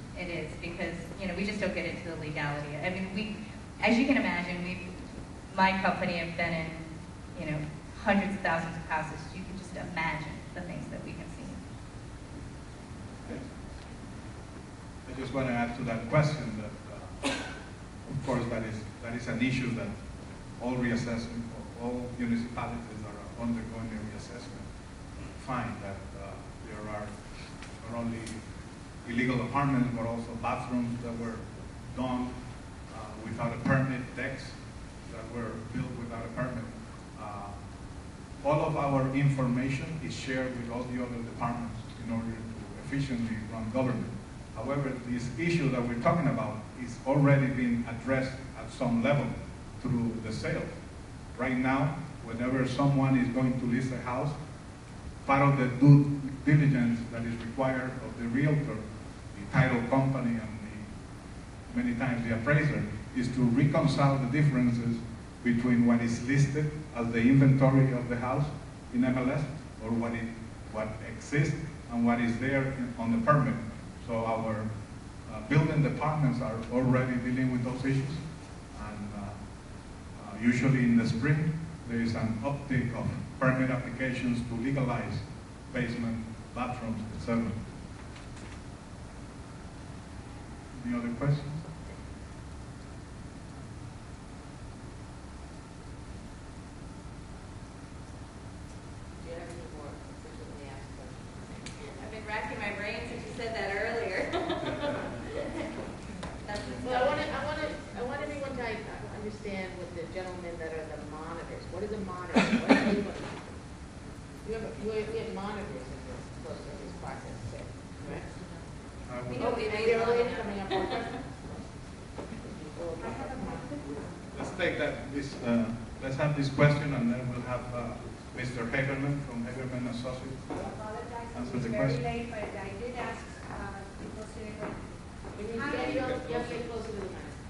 It is, because, you know, we just don't get into the legality. I mean, we, as you can imagine, we, my company have been in, you know, hundreds of thousands of houses. You can just imagine the things that we have seen. I just want to add to that question that, uh, of course, that is, that is an issue that all reassessment, all municipalities are undergoing a reassessment find that uh, there are not only illegal apartments, but also bathrooms that were done uh, without a permit, decks that were built without a permit. Uh, All of our information is shared with all the other departments in order to efficiently run government. However, this issue that we're talking about is already being addressed at some level through the sales. Right now, whenever someone is going to list a house, part of the due diligence that is required of the realtor, the title company, and the, many times the appraiser, is to reconcile the differences between what is listed as the inventory of the house in MLS, or what it, what exists and what is there in- on the permit. So our uh, building departments are already dealing with those issues. And uh, uh, usually in the spring, there is an uptick of permit applications to legalize basement, bathrooms, etc. Any other questions? Do you have any more frequently asked questions? I've been racking my brain since you said that earlier. That's what's Well, I want going to, I want to, I want everyone to uh, understand what the gentlemen that are the monitors, what is a monitor? What is it? You have, you have you have monitors in this, close to this process, too, correct? I We would- know we Any earlier coming up for questions? Let's take that, this, uh, let's have this question and then we'll have uh, Mr. Haberman from Haberman Associates. apologize, Answer it's the very question. late, but I did ask, uh, people sitting there, When you How get, do you you- have to get closer to the mic.